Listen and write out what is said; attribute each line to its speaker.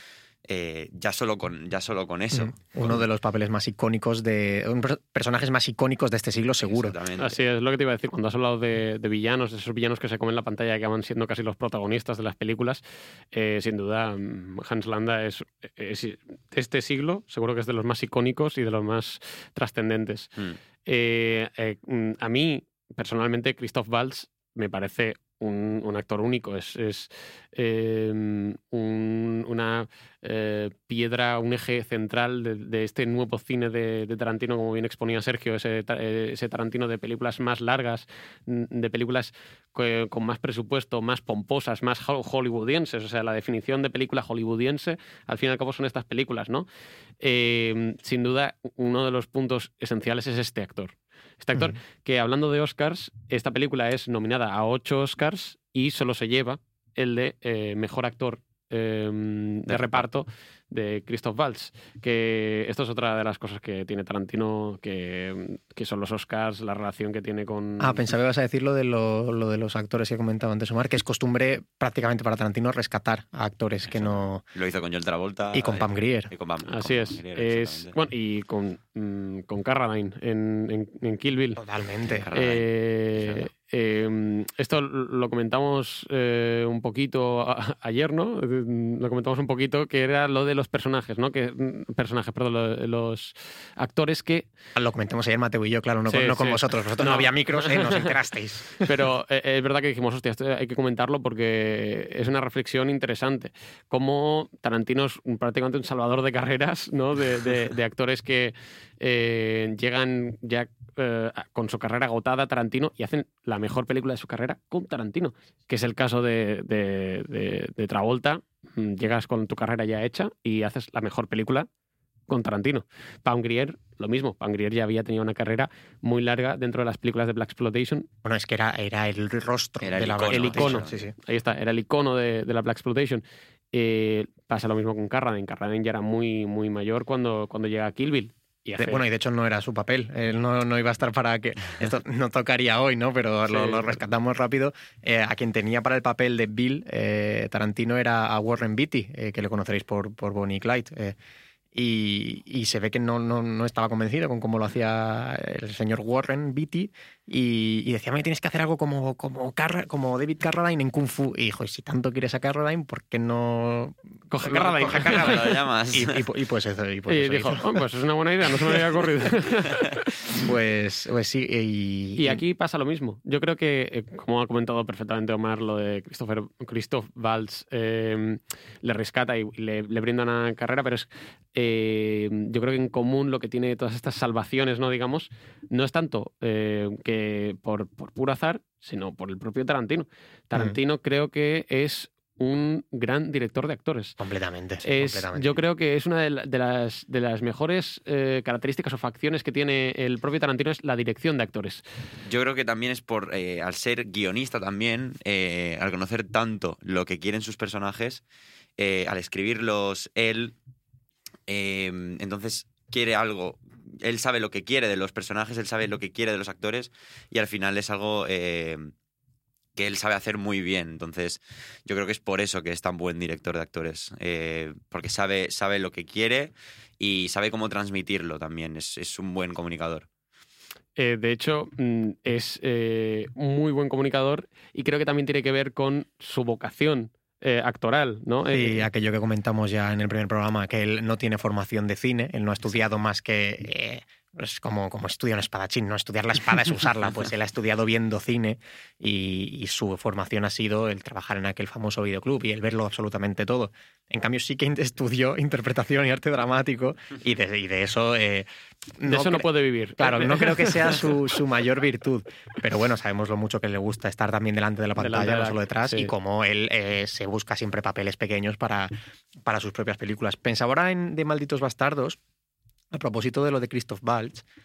Speaker 1: Eh, ya, solo con, ya solo con eso.
Speaker 2: Mm, Uno de los papeles más icónicos de. personajes más icónicos de este siglo, seguro.
Speaker 3: Así es lo que te iba a decir cuando has hablado de, de villanos, de esos villanos que se comen la pantalla y que van siendo casi los protagonistas de las películas. eh, sin duda, mm, Hans Landa es, es- de este siglo, seguro que es de los más icónicos y de los más trascendentes.
Speaker 1: Mm.
Speaker 3: Eh, a mí, personalmente, Christoph Waltz me parece un, actor único. Es, es, eh, un- una eh, piedra, un eje central de, este nuevo cine de, Tarantino, como bien exponía Sergio, ese, eh, ese Tarantino de películas más largas, de películas con más presupuesto, más pomposas, más ho- hollywoodienses. O sea, la definición de película hollywoodiense, al fin y al cabo, son estas películas, ¿no? Eh, sin duda, uno de los puntos esenciales es este actor. Este actor que, hablando de Oscars, esta película es nominada a ocho Oscars y solo se lleva el de eh, mejor actor eh, de, reparto de Christoph Waltz. Que esto es otra de las cosas que tiene Tarantino, que, que son los Oscars, la relación que tiene con.
Speaker 2: Ah, pensaba que ibas a decir lo de, lo, lo de los actores que comentaba antes Omar, que es costumbre prácticamente para Tarantino rescatar a actores que no.
Speaker 1: Lo hizo con Joel Travolta.
Speaker 2: Y con Pam Grier.
Speaker 1: y con Pam- con
Speaker 3: Así
Speaker 1: Pam
Speaker 3: es.
Speaker 1: Grier,
Speaker 3: es bueno, y con, mm, con Carradine en, en, en Kill Bill.
Speaker 2: Totalmente.
Speaker 3: Eh, eh, esto lo comentamos eh, un poquito a- ayer, ¿no? Lo comentamos un poquito, que era lo de los personajes, ¿no? Que, mm, personajes, perdón, lo- los actores que
Speaker 2: Lo comentamos ayer Mateo y yo, claro, no,
Speaker 3: Sí,
Speaker 2: con, no con
Speaker 3: sí.
Speaker 2: vosotros. Vosotros no,
Speaker 3: No.
Speaker 2: había micros, ¿eh? nos enterasteis.
Speaker 3: Pero eh, es verdad que dijimos, hostia, esto hay que comentarlo porque es una reflexión interesante. Cómo Tarantino es un- prácticamente un salvador de carreras, ¿no? De, de- de actores que eh, llegan ya eh, con su carrera agotada Tarantino y hacen la mejor película de su carrera con Tarantino, que es el caso de, de- de- de Travolta. Mm, Llegas con tu carrera ya hecha y haces la mejor película con Tarantino. Pam Grier, lo mismo. Pam Grier ya había tenido una carrera muy larga dentro de las películas de Black Exploitation
Speaker 2: Bueno, es que era, era el rostro
Speaker 1: Era
Speaker 2: de
Speaker 1: el
Speaker 2: la
Speaker 1: icono,
Speaker 3: el icono.
Speaker 2: Sí, sí.
Speaker 3: Ahí está, era el icono de, de la Black Exploitation. Eh, pasa lo mismo con Carradine. Carradine ya era muy, muy mayor cuando, cuando llega a Kill Bill. Y
Speaker 2: De- bueno, y de hecho no era su papel. Él no, no iba a estar para que. Esto no tocaría hoy, ¿no? Pero lo,
Speaker 3: Sí.
Speaker 2: lo rescatamos rápido. Eh, a quien tenía para el papel de Bill, eh, Tarantino, era a Warren Beatty, eh, que le conoceréis por, por Bonnie y Clyde. eh, y, y se ve que no, no, no estaba convencido con cómo lo hacía el señor Warren Beatty. Y, y decía, me tienes que hacer algo como, como, Carra- como David Carradine en Kung Fu. Y dijo, y si tanto quieres a Carradine, ¿por qué no.
Speaker 3: Coge Carradine.
Speaker 2: coge
Speaker 1: ¿Cómo
Speaker 2: Carradine?
Speaker 1: lo llamas?
Speaker 2: Y, y- y pues eso. Y pues eso
Speaker 3: dijo. "Oh, pues es una buena idea, no se me había ocurrido.
Speaker 2: Pues, pues sí, y,
Speaker 3: aquí pasa lo mismo. Yo creo que, eh, como ha comentado perfectamente Omar, lo de Christopher, Christoph Waltz eh, le rescata y le, le brinda una carrera, pero es eh, yo creo que en común lo que tiene todas estas salvaciones, ¿no? Digamos, no es tanto eh, que por, por puro azar, sino por el propio Tarantino. Tarantino creo que es un gran director de actores.
Speaker 2: Completamente. sí,
Speaker 3: Es-
Speaker 2: completamente.
Speaker 3: yo creo que es una de, la- de las, de las mejores eh, características o facciones que tiene el propio Tarantino es la dirección de actores.
Speaker 1: Yo creo que también es por, eh, al ser guionista también, eh, al conocer tanto lo que quieren sus personajes, eh, al escribirlos él, eh, entonces quiere algo, él sabe lo que quiere de los personajes, él sabe lo que quiere de los actores y al final es algo eh, que él sabe hacer muy bien. Entonces yo creo que es por eso que es tan buen director de actores, eh, porque sabe, sabe lo que quiere y sabe cómo transmitirlo también, es, es un buen comunicador.
Speaker 3: Eh, de hecho, mm, es eh, muy buen comunicador y creo que también tiene que ver con su vocación eh, actoral, ¿no?
Speaker 2: Sí,
Speaker 3: Eh,
Speaker 2: aquello que comentamos ya en el primer programa, que él no tiene formación de cine, él no ha estudiado más que... eh, es como, como estudia un espadachín, ¿no? Estudiar la espada es usarla, pues él ha estudiado viendo cine y, y su formación ha sido el trabajar en aquel famoso videoclub y el verlo absolutamente todo. En cambio sí que estudió interpretación y arte dramático y de, y de eso... eh,
Speaker 3: de eso no puede vivir.
Speaker 2: Claro, no creo que sea su, su mayor virtud, pero bueno, sabemos lo mucho que le gusta estar también delante de la pantalla, no solo detrás,
Speaker 3: sí.
Speaker 2: y cómo él eh, se busca siempre papeles pequeños para, para sus propias películas. Pensaba ahora en De Malditos Bastardos, a propósito de lo de Christoph Waltz,